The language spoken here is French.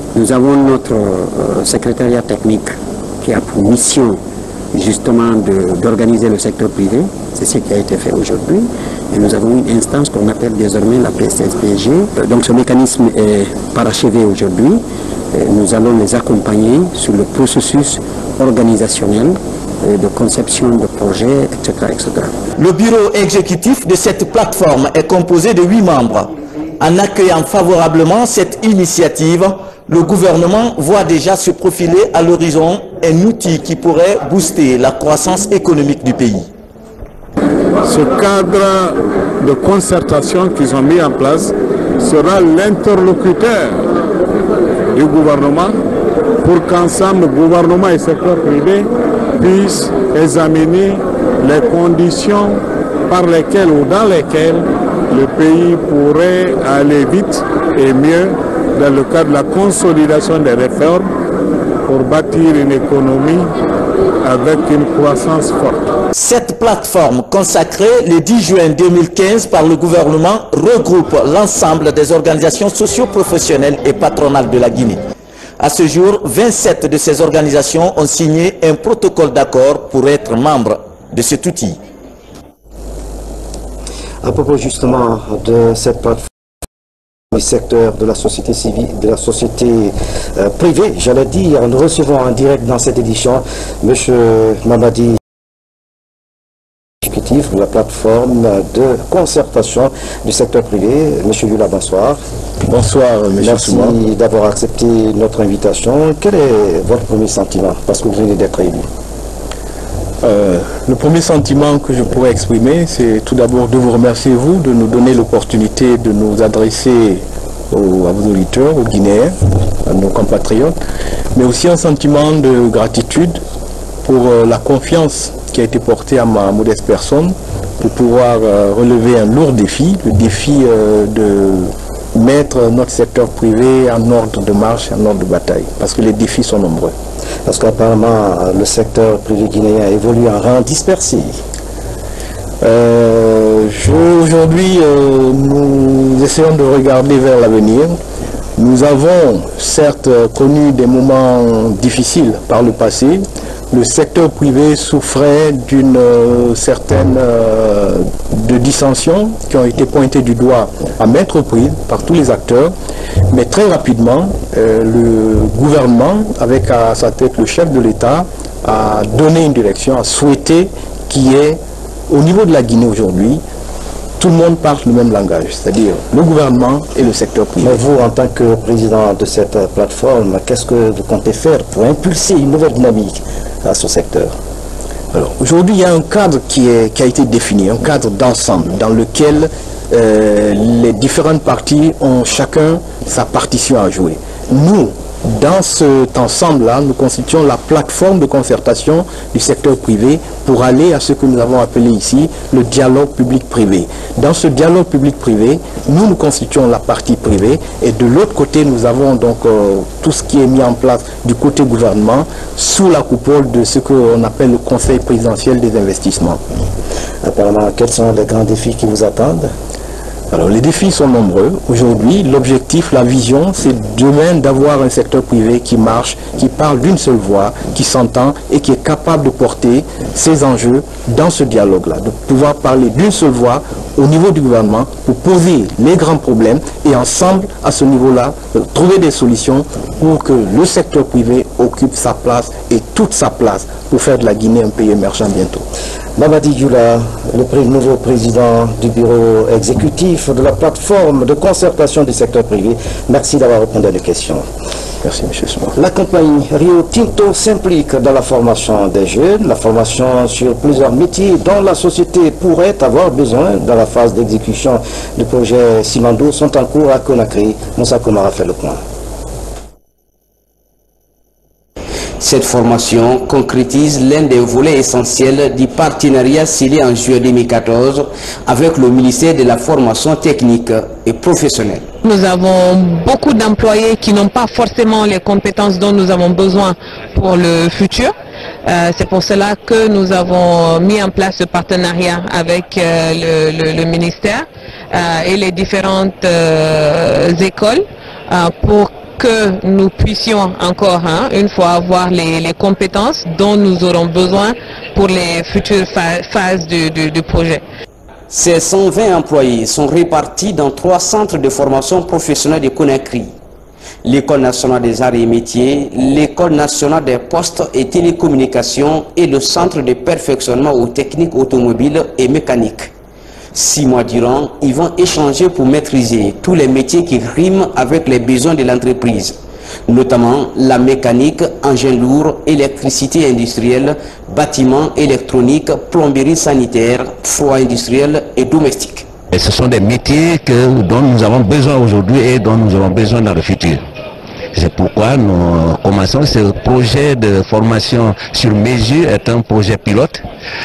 Nous avons notre euh, secrétariat technique qui a pour mission justement d'organiser le secteur privé. C'est ce qui a été fait aujourd'hui. Nous avons une instance qu'on appelle désormais la PCSPG. Donc ce mécanisme est parachevé aujourd'hui. Nous allons les accompagner sur le processus organisationnel de conception de projets, etc., etc. Le bureau exécutif de cette plateforme est composé de huit membres. En accueillant favorablement cette initiative, le gouvernement voit déjà se profiler à l'horizon un outil qui pourrait booster la croissance économique du pays. Ce cadre de concertation qu'ils ont mis en place sera l'interlocuteur du gouvernement pour qu'ensemble, gouvernement et secteur privé puissent examiner les conditions par lesquelles ou dans lesquelles le pays pourrait aller vite et mieux dans le cadre de la consolidation des réformes pour bâtir une économie avec une croissance forte. Cette plateforme consacrée le 10 juin 2015 par le gouvernement regroupe l'ensemble des organisations socio-professionnelles et patronales de la Guinée. À ce jour, 27 de ces organisations ont signé un protocole d'accord pour être membres de cet outil. À propos justement de cette plateforme, du secteur de la société civile, de la société euh, privée, j'allais dire, nous recevons en direct dans cette édition M. Mamadi de la plateforme de concertation du secteur privé. Monsieur Yula, bonsoir. Bonsoir, M. Merci d'avoir accepté notre invitation. Quel est votre premier sentiment Parce que vous venez d'être élu? Euh, le premier sentiment que je pourrais exprimer, c'est tout d'abord de vous remercier, vous, de nous donner l'opportunité de nous adresser à vos auditeurs, aux Guinéens, à nos compatriotes, mais aussi un sentiment de gratitude pour euh, la confiance qui a été portée à ma modeste personne pour pouvoir euh, relever un lourd défi, le défi de mettre notre secteur privé en ordre de marche, en ordre de bataille, parce que les défis sont nombreux. Parce qu'apparemment, le secteur privé guinéen évolue en rang dispersé. Euh, Aujourd'hui, euh, nous essayons de regarder vers l'avenir. Nous avons certes connu des moments difficiles par le passé. Le secteur privé souffrait d'une euh, certaine euh, de qui ont été pointées du doigt à maintes reprises par tous les acteurs. Mais très rapidement, euh, le gouvernement, avec à sa tête le chef de l'État, a donné une direction, a souhaité qu'il y ait, au niveau de la Guinée aujourd'hui, tout le monde parle le même langage, c'est-à-dire le gouvernement et le secteur privé. Mais vous, en tant que président de cette plateforme, qu'est-ce que vous comptez faire pour impulser une nouvelle dynamique à ce secteur? Alors, aujourd'hui, il y a un cadre qui, est, qui a été défini, un cadre d'ensemble dans lequel euh, les différentes parties ont chacun sa partition à jouer. Nous, dans cet ensemble-là, nous constituons la plateforme de concertation du secteur privé pour aller à ce que nous avons appelé ici le dialogue public-privé. Dans ce dialogue public-privé, nous nous constituons la partie privée et de l'autre côté, nous avons donc euh, tout ce qui est mis en place du côté gouvernement sous la coupole de ce qu'on appelle le Conseil présidentiel des investissements. Apparemment, quels sont les grands défis qui vous attendent? Alors les défis sont nombreux. Aujourd'hui, l'objectif, la vision, c'est demain d'avoir un secteur privé qui marche, qui parle d'une seule voix, qui s'entend et qui est capable de porter ces enjeux dans ce dialogue-là, de pouvoir parler d'une seule voix au niveau du gouvernement pour poser les grands problèmes et ensemble, à ce niveau-là, trouver des solutions pour que le secteur privé occupe sa place et toute sa place pour faire de la Guinée un pays émergent bientôt. Mamadi Dioula, le nouveau président du bureau exécutif de la plateforme de concertation du secteur privé, merci d'avoir répondu à nos questions. Merci, M. Souma. La compagnie Rio Tinto s'implique dans la formation des jeunes, la formation sur plusieurs métiers dont la société pourrait avoir besoin dans la phase d'exécution du projet Simando sont en cours à Conakry. Moussa Komara fait le point. Cette formation concrétise l'un des volets essentiels du partenariat scellé en juillet 2014 avec le ministère de la formation technique et professionnelle. Nous avons beaucoup d'employés qui n'ont pas forcément les compétences dont nous avons besoin pour le futur. Euh, C'est pour cela que nous avons mis en place ce partenariat avec euh, le, ministère euh, et les différentes écoles pour que nous puissions encore hein, une fois avoir les, compétences dont nous aurons besoin pour les futures phases, du, du, projet. Ces 120 employés sont répartis dans trois centres de formation professionnelle de Conakry. L'École nationale des arts et métiers, l'École nationale des postes et télécommunications et le centre de perfectionnement aux techniques automobiles et mécaniques. Six mois durant, ils vont échanger pour maîtriser tous les métiers qui riment avec les besoins de l'entreprise, notamment la mécanique, engins lourds, électricité industrielle, bâtiments électroniques, plomberie sanitaire, froid industriel et domestique. Et ce sont des métiers dont nous avons besoin aujourd'hui et dont nous aurons besoin dans le futur. C'est pourquoi nous commençons ce projet de formation sur mesure est un projet pilote